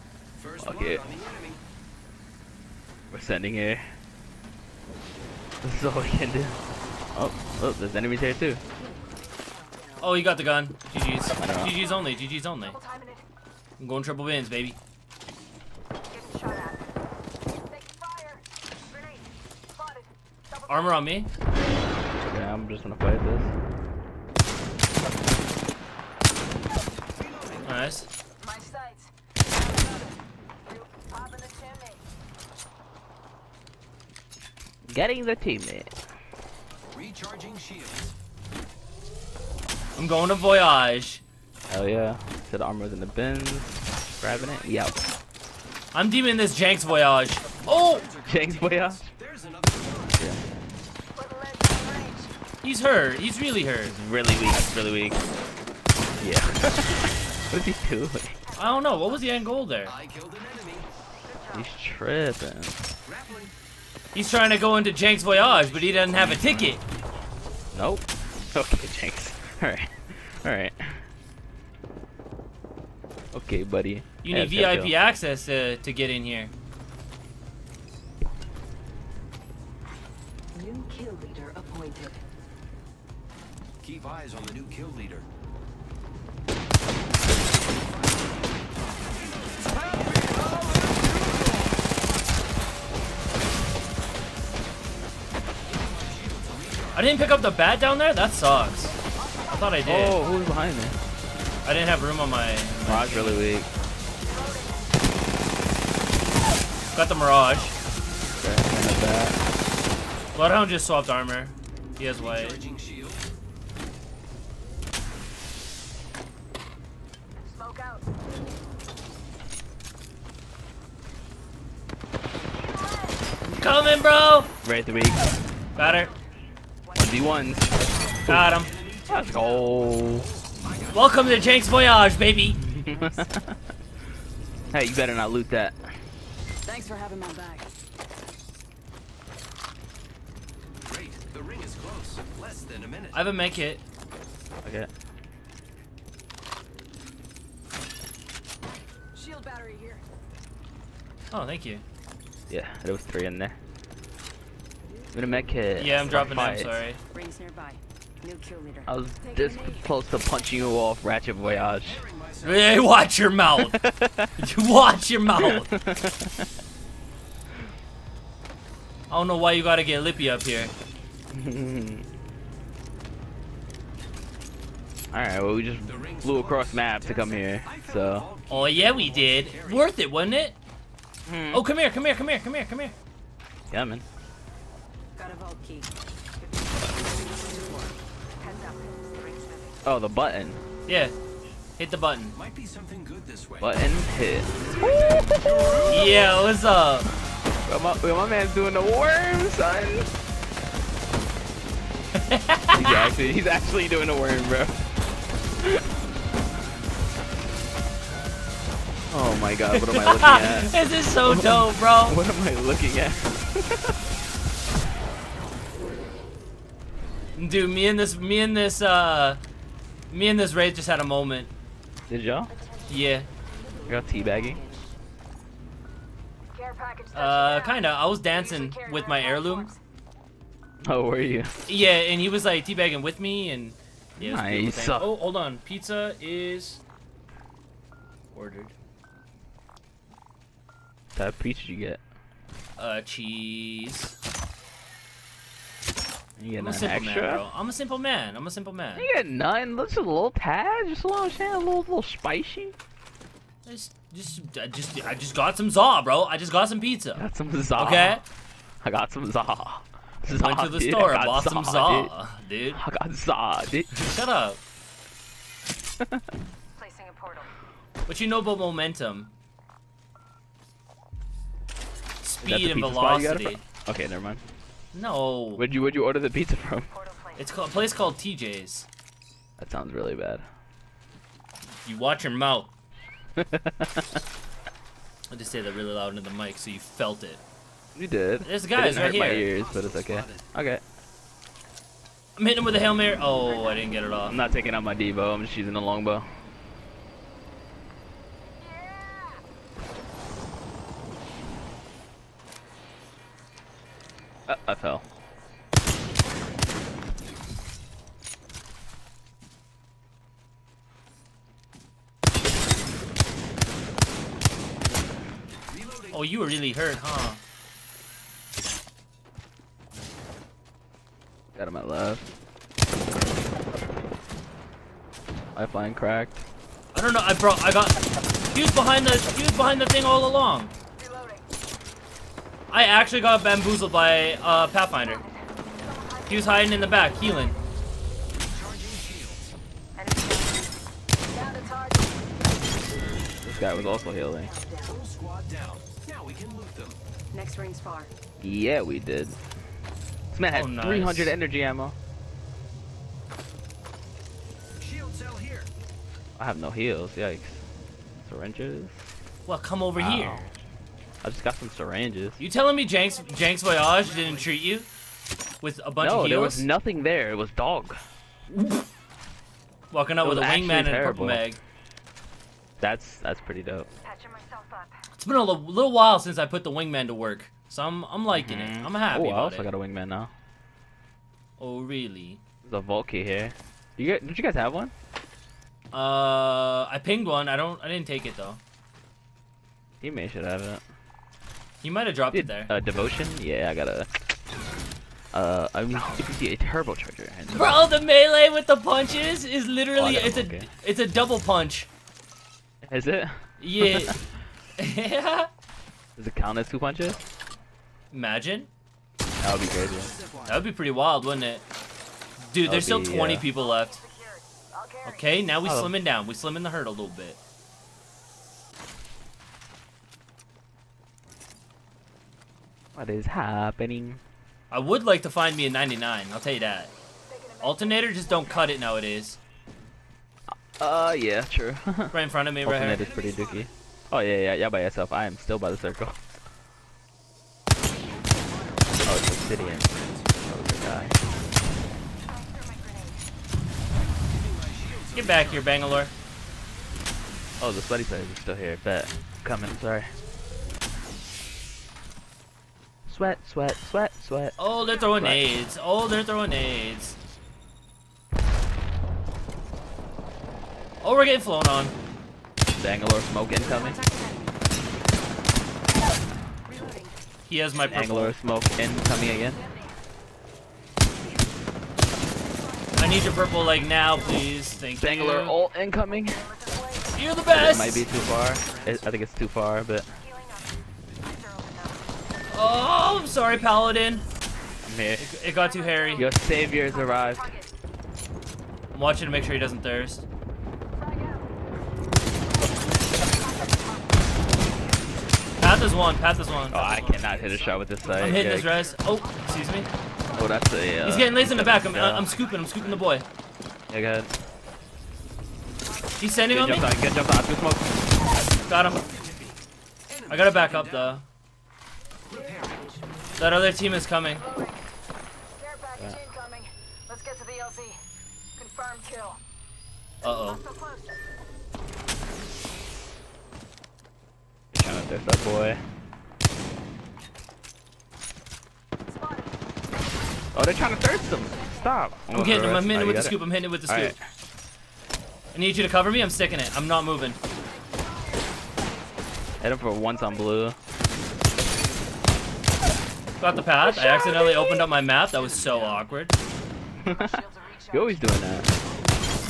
First Fuck it. We're sending it. This is all we can do. Oh, oh, there's enemies here too. Oh, you got the gun. GG's. GG's only. GG's only. I'm going triple bins, baby. Armor on me. Yeah, I'm just gonna fight this. Nice. Getting the teammate. Recharging shields. I'm going to Voyage. Hell yeah. Said armor's in the bins. Grabbing it. Yep. I'm deeming this Jankz Voyage. Oh! Jankz Voyage? Yeah. He's hurt. He's really hurt. He's really weak. He's really weak. Yeah. what is he doing? I don't know. What was the end goal there? He's tripping. He's trying to go into Jankz Voyage, but he doesn't have a ticket. Nope. Okay, Jankz. Alright. Alright. Okay, buddy. You need VIP go. access to, to get in here. New kill leader appointed. Keep eyes on the new kill leader. I didn't pick up the bat down there? That sucks. I thought I did. Oh, who's behind me? I didn't have room on my... Mirage really weak. Got the Mirage. Okay, Bloodhound just swapped armor. He has white. Coming, bro! Right the weak. Got her. 1v1s. Got him. Let's go. Welcome to Jankz Voyage, baby. hey, you better not loot that. Thanks for having my back. Great. The ring is close. Less than a minute. I have a med kit. Okay. Shield battery here. Oh, thank you. Yeah, there was three in there. I'm gonna kit. Yeah, I'm dropping them, sorry. Rings nearby. New kill leader. I was this close to punching you off Ratchet Voyage. Hey, watch your mouth! watch your mouth! I don't know why you gotta get lippy up here. Alright, well we just flew across map to come here, so... Oh yeah we did. Worth it, wasn't it? Hmm. Oh, come here, come here, come here, come here, come here. Coming. Got a vault key. Oh, the button. Yeah. Hit the button. Might be something good this way. Button hit. yeah, what's up? Well, my, well, my man's doing the worm, son. he's actually he's actually doing the worm, bro. oh my god, what am I looking at? this is so dope, bro. What am I looking at? Dude, me and this, me and this, uh, me and this raid just had a moment. Did y'all? Yeah. You got teabagging? Uh, kinda. I was dancing with my heirloom. Oh, were you? Yeah, and he was like teabagging with me, and yeah. Nice. Oh, hold on. Pizza is ordered. type of pizza you get? Uh, cheese. You get I'm a simple extra? man, bro. I'm a simple man. I'm a simple man. You get none. That's just a little tad, just a little, a little, little spicy. Just, just, I just, I just got some za, bro. I just got some pizza. Got some za. Okay. I got some za. za Went to the dude. store, I got bought some za, za, dude. dude. I got za, dude. Shut up. Placing a portal. What you know about momentum? Is that the Speed and pizza spot you got it velocity. Okay, never mind. No. Where'd you, where'd you order the pizza from? It's called, a place called TJ's. That sounds really bad. You watch your mouth. I just say that really loud into the mic so you felt it. You did. There's It guys right hurt my here. ears, but it's okay. Okay. I'm hitting him with a Hail Mary. Oh, I didn't get it off. I'm not taking out my Devo. I'm just using the longbow. Uh, I fell. Oh, you were really hurt, huh? Got him at left. Lifeline cracked. I don't know. I brought. I got. He was behind the. He was behind the thing all along. Reloading. I actually got bamboozled by uh, Pathfinder. He was hiding in the back, healing. Charging shields. Enemy down. Down to target. This guy was also healing. Full squad down. Now we can loot them. Next ring's far. Yeah, we did. This man had Oh, nice. 300 energy ammo. Shield cell here. I have no heals. Yikes. Syringes. Well, come over Wow. here. I just got some syringes. You telling me Jankz Jankz Voyage didn't treat you with a bunch no, of there was nothing there. It was dog. Walking out it with a wingman and a purple terrible. mag. That's that's pretty dope. Patching myself up. It's been a little while since I put the wingman to work, so I'm I'm liking it. I'm happy oh, I also it. got a wingman now. Oh really? There's a vault key here. You get, did you guys have one? Uh, I pinged one. I don't. I didn't take it though. Teammate should have it. He might have dropped it there. uh, devotion? Yeah, I got a. Uh, I mean, you can see a turbocharger. and- Bro, the melee with the punches is literally Oh, it's a okay. it's a double punch. Is it? Yeah. yeah. Does it count as two punches? Imagine. That would be crazy. That would be pretty wild, wouldn't it? Dude, That there's still 20 uh, people left. Secured. I'll carry. Okay, now we Oh. slimming down. We slimming the hurt a little bit. What is happening? I would like to find me a 99. I'll tell you that. Alternator just don't cut it nowadays. Uh, yeah, true. Right in front of me, right here. is pretty dookie. Oh yeah, yeah, yeah, by yourself. I am still by the circle. Oh, it's obsidian. Oh, good guy. Get back here, Bangalore. Oh, the sweaty players are still here. Bet. Coming, sorry. Sweat, sweat, sweat, sweat. Oh, they're throwing Right. nades. Oh, they're throwing nades. Oh, we're getting flown on. Bangalore smoke incoming. Reloading. He has my purple. Bangalore smoke incoming again. I need your purple like now, please. Thank Bangalore you. ult incoming. You're the best. It best. might be too far. It, I think it's too far, but Oh, I'm sorry, Paladin. I'm here. It got too hairy. Your saviors arrived. I'm watching to make sure he doesn't thirst. Path is one. Path is one. Oh, I cannot hit a shot with this side. I'm hitting his res. Oh, excuse me. Oh, that's a. Uh, He's getting lazy in the back. I'm. I'm scooping. I'm scooping the boy. Yeah, go ahead. He's sending Good on me. good jump. Good smoke. Got him. I gotta back up though. That other team is coming. Care package incoming. Let's get to the LZ. Confirmed kill. Uh oh. Trying to thirst that boy. Oh, they're trying to thirst them. Stop. I'm getting him. I'm hitting Oh, with the got scoop. I'm hitting it with the scoop. Alright. I need you to cover me. I'm sticking it. I'm not moving. Hit him for once on blue. Got the path. I accidentally opened up my map. That was so awkward. Shields are. You're always doing that.